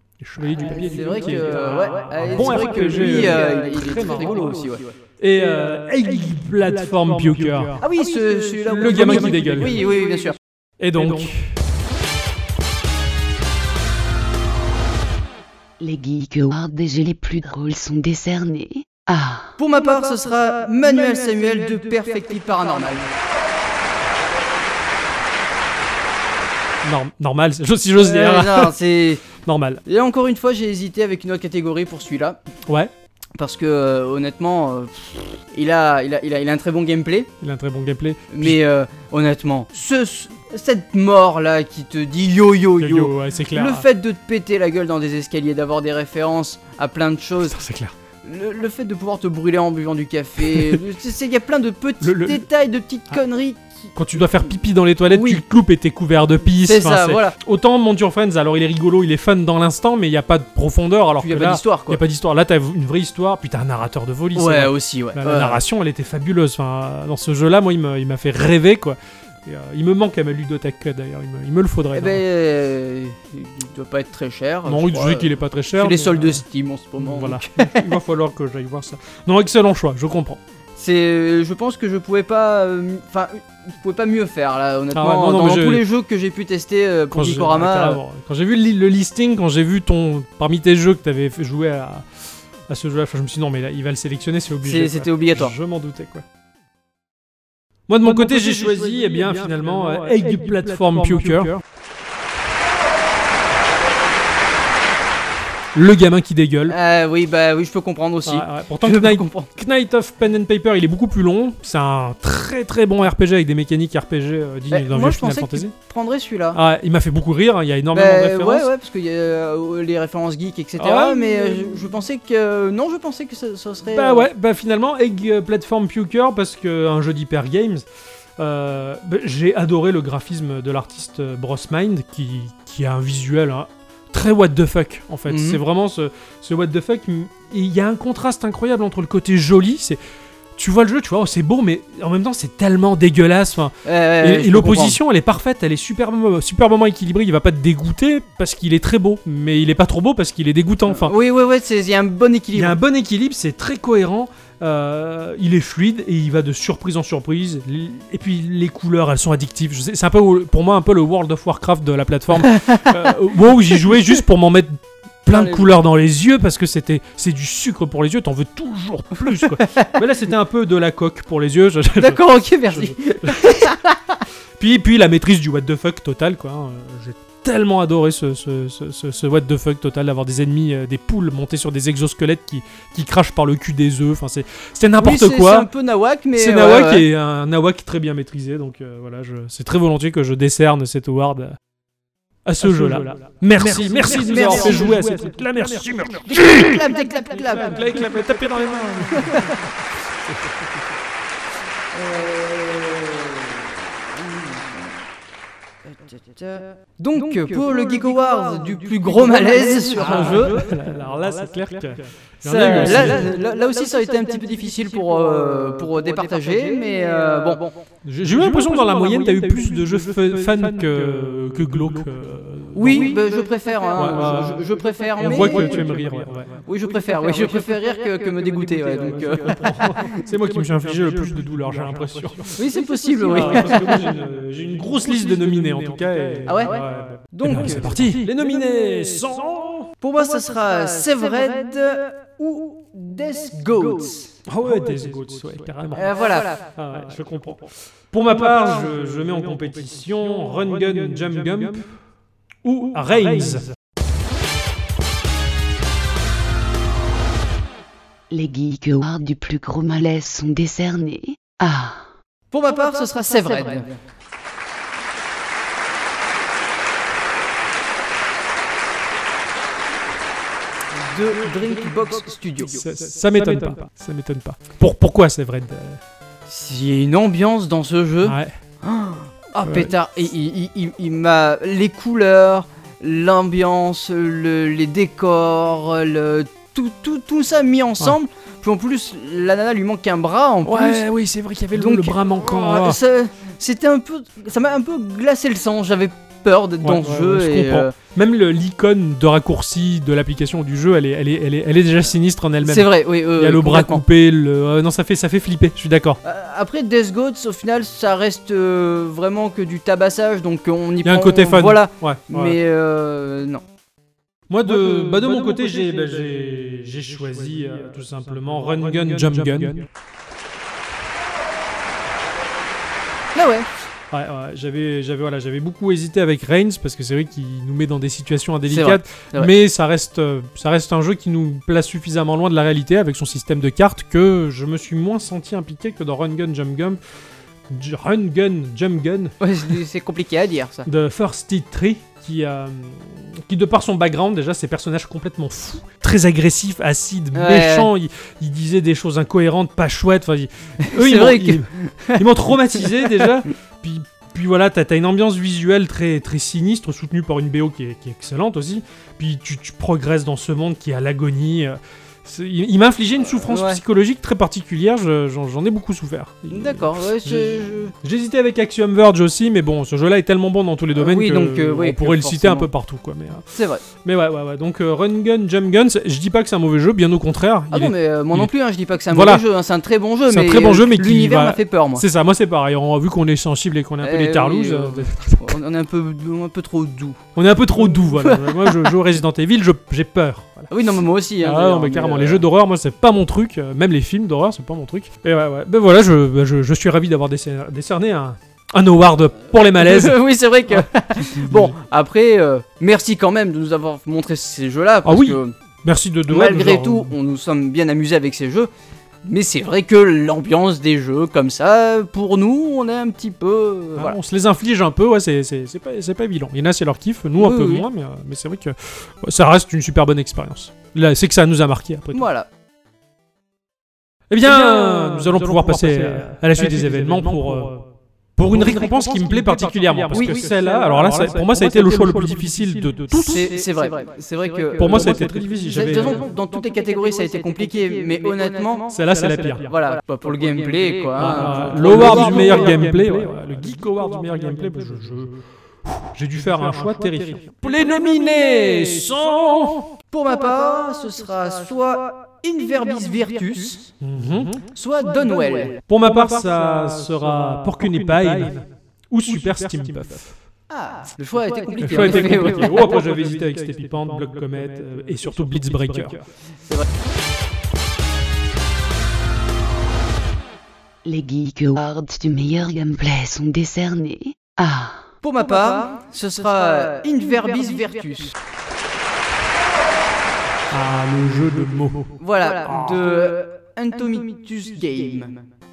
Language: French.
et Chevalier du papier et du C'est vrai que, papier, euh, euh, ouais, allez, bon c'est vrai que RPG, lui, euh, euh, il est très rigolo aussi. ouais. et euh, Egg Platform Puker Ah oui, ce- celui-là. où- Le gamin qui dégueule. Oui, oui, bien sûr. et donc Les Geek Awards des jeux les plus drôles sont décernés Ah. à Pour ma part, ce sera Manuel Samuel de Perfectly Paranormal. Norm- normal, c'est- si j'ose dire. Euh, non, c'est. Normal. Et encore une fois, j'ai hésité avec une autre catégorie pour celui-là. Ouais, Parce que, euh, honnêtement, euh, pff, il, a, il, a, il, a, il a un très bon gameplay. il a un très bon gameplay. Mais euh, honnêtement, ce, ce- cette mort-là qui te dit yo yo yo. Yo-yo, ouais, c'est clair. Le fait de te péter la gueule dans des escaliers, d'avoir des références à plein de choses, Putain, c'est clair. le, le fait de pouvoir te brûler en buvant du café, le- c'est- c'est- il y a plein de petits Le- le- détails, de petites Ah. conneries. qui- Quand tu dois faire pipi dans les toilettes, Oui. tu le coupes et t'es couvert de pisse. C'est Enfin, ça, c'est- voilà. Autant Monture Friends, alors il est rigolo, il est fun dans l'instant, mais il n'y a pas de profondeur. Alors Puis que il y a pas là, d'histoire il n'y quoi. a pas d'histoire. Là, t'as une vraie histoire. Puis t'as un narrateur de folie. c'est Ouais, vrai. aussi, ouais. La, Ouais. la narration, elle était fabuleuse. Enfin, dans ce jeu-là, moi, il me- il m'a fait rêver, quoi. Et, euh, il me manque à ma ludothèque, d'ailleurs. Il me, il me le faudrait. Eh ben, euh, il doit pas être très cher. non, je il crois. disait qu'il est pas très C'est cher. les mais, soldes euh, de Steam en ce moment. Voilà. il va falloir que j'aille voir ça. Non, excellent choix, je comprends. C'est, euh, je pense que je pouvais pas, euh, enfin, je pouvais pas mieux faire là, honnêtement. Ah ouais, non, non, dans mais je- tous les jeux que j'ai pu tester euh, pour j'ai- Dicorama, euh, carrément. Quand j'ai vu le, li- le listing, quand j'ai vu ton parmi tes jeux que t'avais fait jouer à, à ce jeu-là, enfin, je me suis dit non, mais là, il va le sélectionner, c'est obligé. euh, c'est- quoi. c'était obligatoire. Je m'en doutais quoi. Moi de mon côté, j'ai choisi, eh bien finalement, euh, Egg, Platform, Puker. Le gamin qui dégueule. Ah, Ah oui, bah oui, je peux comprendre aussi. Ouais, ouais. Pourtant, je peux Knight, comprendre. Knight of Pen and Paper, il est beaucoup plus long. C'est un très très bon RPG avec des mécaniques RPG euh, dignes Eh, d'un moi, vieux je Final pensais que- Fantasy. Prendrais celui-là. Ah, il m'a fait beaucoup rire, hein, il y a énormément Bah, de ouais, références. ouais, parce qu'il y a euh, les références geeks, etc. Ah ouais, mais mais- euh, je, je pensais que non, je pensais que ça, ça serait. Bah euh, ouais, bah finalement, Egg euh, Platform Puker, parce qu'un jeu d'hyper games, euh, bah, j'ai adoré le graphisme de l'artiste euh, Brossmind, qui, qui a un visuel hein, très what the fuck, en fait. Mhm. C'est vraiment ce, ce what the fuck. m- et Il y a un contraste incroyable entre le côté joli, c'est... Tu vois le jeu, tu vois, oh, c'est beau, mais en même temps, c'est tellement dégueulasse. enfin, ouais, euh, ouais, et- ouais, je et peux l'opposition, elle est parfaite, elle est superbement, superbement équilibrée. Il va pas te dégoûter parce qu'il est très beau, mais il est pas trop beau parce qu'il est dégoûtant. comprendre. Enfin, Oui, oui, oui, c'est- il y a un bon il y a équilibre. un bon équilibre, c'est très cohérent, euh, il est fluide et il va de surprise en surprise. L- Et puis les couleurs, elles sont addictives. Je sais- C'est un peu pour moi un peu le World of Warcraft de la plateforme. euh, wow, j'y jouais juste pour m'en mettre plein Dans de les- couleurs dans les yeux parce que c'était c'est du sucre pour les yeux, t'en veux toujours plus quoi. Mais là c'était un peu de la coque pour les yeux. Je- je- D'accord, ok, merci. puis, puis la maîtrise du what the fuck total, quoi. hein. J'ai tellement adoré ce, ce, ce- ce- ce what the fuck total, d'avoir des ennemis, euh, des poules montées sur des exosquelettes qui, qui crachent par le cul des œufs. Enfin, c'est c'est n'importe Oui, c'est- C'est un quoi. peu nawak, mais. C'est ouais, Nawak ouais. et un Nawak très bien maîtrisé, donc euh, voilà, je- c'est très volontiers que je décerne cet award à- à ce, jeu-là. Merci, merci, de nous merci, avoir fait merci, jouer à cette truc-là, merci, merci. Clap, clap, clap, clap. Clac, clac, clac, tapez dans les mains. Donc, pour le Geek Awards du plus gros malaise sur un Ah, jeu, Alors là, c'est clair que... ça- j'en ai eu là, aussi. là- là- là aussi ça a été un petit peu difficile pour, euh, pour départager, mais euh, bon. J'ai j'ai eu l'impression que dans la moyenne, t'as eu plus de jeux fa- fans que, que glauques. euh, Oui, bah, je préfère, hein, Ouais, je- ouais. je, je préfère, On mais- voit que tu aimes rire. ouais, ouais. Oui, je préfère, oui, je préfère rire que, que me dégoûter, ouais, donc... euh, C'est moi qui me suis infligé le plus de douleur, j'ai l'impression. Oui, c'est possible, oui. Ah, parce que moi, j'ai une- J'ai une grosse liste de nominés en tout cas. et- Ah ouais Eh Donc, ben, C'est parti. Les nominés sont. pour moi, ça sera Severed ou Death Goats. Ah ouais, des Goats, ouais, carrément. Euh, voilà. Ah ouais, je comprends. Pour ma part, je, je mets en compétition Run Gun Jump Gump Ah, ou Reigns. Les Geek Awards du plus gros malaise sont décernés Ah. à Pour ma part, ce sera Severed. De Drinkbox Studio. Ça, ça m'étonne pas. Ça m'étonne pas. Pour, pourquoi c'est vrai de- S'il y a une ambiance dans ce jeu, Ouais. ah ouais. pétard, il, il- il- il- il m'a les couleurs, l'ambiance, le- les décors, le, tout, tout, tout ça mis ensemble. Puis en plus, la nana lui manque un bras en plus. Ouais, oui, c'est vrai qu'il y avait le- Donc, le bras manquant. Oh, ah. ça- C'était un peu, ça m'a un peu glacé le sang. J'avais peur d'être Ouais, dans ce ouais, jeu ouais, je et comprends. euh, Même le- l'icône de raccourci de l'application du jeu, elle est, elle est, elle est, elle est déjà sinistre en c'est elle-même. vrai. Oui, euh, Il y a le bras complètement. coupé, le... euh, non, ça fait, ça fait flipper, je suis d'accord. Euh, Après Death Goats, au final, ça reste euh, vraiment que du tabassage, donc on y. Il y a un prend- côté fun. Voilà, Ouais, ouais. mais euh, non. Moi, de, bah, de mon côté, j'ai bah, j'ai- j'ai choisi euh, tout simplement Run Gun Jump Gun. Là Ah ouais. Ouais, ouais, j'avais, j'avais, voilà, j'avais beaucoup hésité avec Reigns parce que c'est vrai qu'il nous met dans des situations indélicates, c'est vrai. mais ça reste, euh, ça reste un jeu qui nous place suffisamment loin de la réalité avec son système de cartes que je me suis moins senti impliqué que dans Run Gun Jump Gun, J- Run Gun Jump Gun Ouais, c'est- c'est compliqué à dire ça. de First Hit Tree qui, euh, qui de par son background déjà ces personnages complètement fous très agressifs acides Ouais, méchants ils, ils disaient des choses incohérentes pas chouettes enfin, ils- eux C'est ils m'ont- vrai que- ils- ils m'ont traumatisé déjà puis puis voilà, t'as t'as une ambiance visuelle très, très sinistre, soutenue par une BO qui est, qui est excellente aussi. Puis tu, tu progresses dans ce monde qui est à l'agonie. euh, c'est- Il, il m'a infligé une souffrance Ouais. psychologique très particulière, je- j'en j'en ai beaucoup souffert. D'accord, ouais, je- je- J'hésitais avec Axiom Verge aussi, mais bon, ce jeu-là est tellement bon dans tous les Euh, domaines oui, que donc, euh, oui, on que pourrait le citer un forcément. peu partout, quoi. Mais, euh, c'est vrai. mais ouais, ouais, ouais. Donc euh, Run Gun, Jump Guns, je dis pas que c'est un mauvais jeu, bien au contraire. Ah il non, est- mais euh, moi il non est- plus, hein, je dis pas que c'est un Voilà. mauvais jeu, hein, c'est un très bon jeu, C'est un mais très bon jeu, euh, mais qui l'univers va- m'a fait peur, moi. C'est ça, moi c'est pareil. On a vu qu'on est sensible et qu'on est un peu Euh, des oui, tarlouses. euh, euh, On est un peu, un peu trop doux. on est un peu trop doux, voilà. moi je joue au Resident Evil, je- j'ai peur. voilà. Ah oui, non, mais moi aussi. hein, Ah non, d'ailleurs, mais carrément, euh, les jeux d'horreur, moi c'est pas mon truc, euh, même les films d'horreur, c'est pas mon truc. Et ouais, ouais. Ben voilà, je, ben, je, je suis ravi d'avoir décer- décerné un, un award pour les malaises. oui, c'est vrai que. bon, après, euh, merci quand même de nous avoir montré ces jeux-là. Parce Ah oui, que Merci de de- malgré genre, tout, on nous sommes bien amusés avec ces jeux. Mais c'est vrai que l'ambiance des jeux comme ça, pour nous, on est un petit peu. euh, Ah, voilà. On se les inflige un peu, ouais, c'est, c'est, c'est pas, c'est pas évident. Il y en a, c'est leur kiff, nous un Oui, peu oui. moins, mais, euh, mais c'est vrai que ouais, ça reste une super bonne expérience. Là, c'est que ça nous a marqué après tout. Voilà. Eh bien, nous allons pouvoir passer euh, à la suite des événements pour. euh, Pour une récompense qui me plaît particulièrement, parce Oui, que oui. celle-là, alors là, ça- pour moi, ça a été le choix le plus difficile de de tous. C'est c'est vrai. C'est vrai que. Pour moi, euh, ça a été très difficile. de j'avais- toute façon, dans toutes les catégories, ça a été compliqué. Mais honnêtement, Celle-là, c'est la pire. voilà, pas pour le gameplay, quoi. Ah, hein, ah, pour le L'award gameplay. du meilleur gameplay, ouais, ouais, le Geek Award du meilleur gameplay, bah, je- je- j'ai dû faire un choix terrifiant. Les nominés sont... Pour ma part, ce sera soit Inverbis Virtus, Mhm. soit Donwell. Pour ma part, ça sera Porcupine Pie ou Super Steam Puff. Ah, le choix a été compliqué. hein. Le choix en était effet, compliqué. ouais, ouais. Oh, après, j'avais hésité avec Steppy Pant, Block Comet euh, et surtout Blitzbreaker. Les Geek Awards du meilleur gameplay sont décernés Ah. à Pour ma part, ce sera Inverbis Virtus. Ah, le jeu de mots. Voilà, de Antomitus Game.